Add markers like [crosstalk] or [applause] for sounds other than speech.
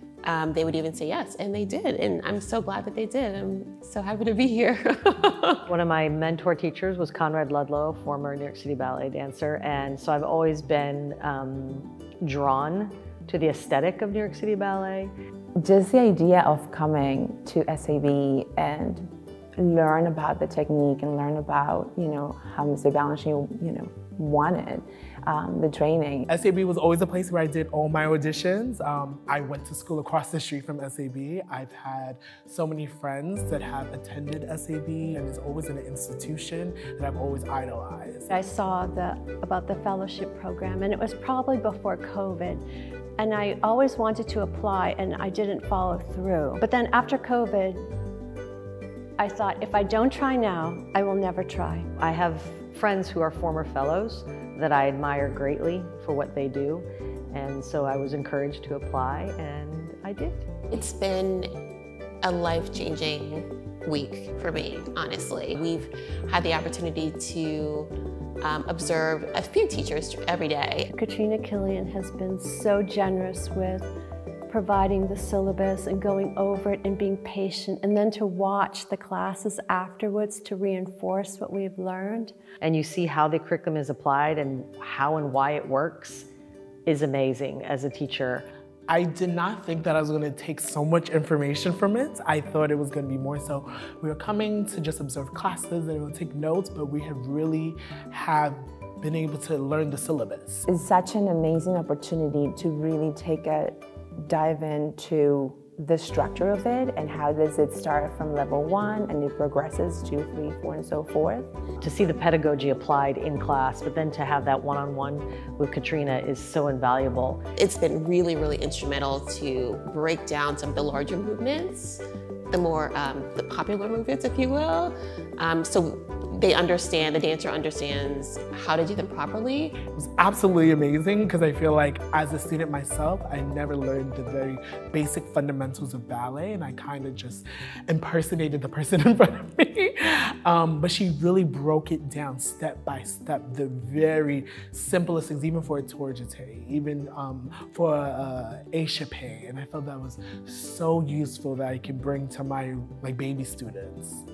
um, they would even say yes, and they did. And I'm so glad that they did. I'm so happy to be here. [laughs] One of my mentor teachers was Conrad Ludlow, former New York City ballet dancer. And so I've always been um, drawn to the aesthetic of New York City Ballet. Just the idea of coming to SAB and learn about the technique and learn about, you know, how Mr. Balanchine, you know, wanted um, the training. SAB was always a place where I did all my auditions. Um, I went to school across the street from SAB. I've had so many friends that have attended SAB and it's always an institution that I've always idolized. I saw the, about the fellowship program and it was probably before COVID. And I always wanted to apply and I didn't follow through. But then after COVID, I thought, if I don't try now, I will never try. I have friends who are former fellows that I admire greatly for what they do. And so I was encouraged to apply and I did. It's been a life-changing week for me, honestly. We've had the opportunity to um, observe a few teachers every day. Katrina Killian has been so generous with providing the syllabus and going over it and being patient, and then to watch the classes afterwards to reinforce what we've learned. And you see how the curriculum is applied and how and why it works is amazing as a teacher. I did not think that I was going to take so much information from it. I thought it was going to be more so we were coming to just observe classes and we'll take notes, but we have really have been able to learn the syllabus. It's such an amazing opportunity to really take a dive into the structure of it and how does it start from level one and it progresses to three, four, and so forth. To see the pedagogy applied in class, but then to have that one-on-one -on -one with Katrina is so invaluable. It's been really, really instrumental to break down some of the larger movements, the more um, the popular movements, if you will. Um, so they understand, the dancer understands how to do them properly. It was absolutely amazing because I feel like as a student myself, I never learned the very basic fundamentals of ballet and I kind of just impersonated the person [laughs] in front of me. Um, but she really broke it down step by step, the very simplest things, even for a tour jeté, even um, for uh, échappé. And I felt that was so useful that I can bring to my like baby students.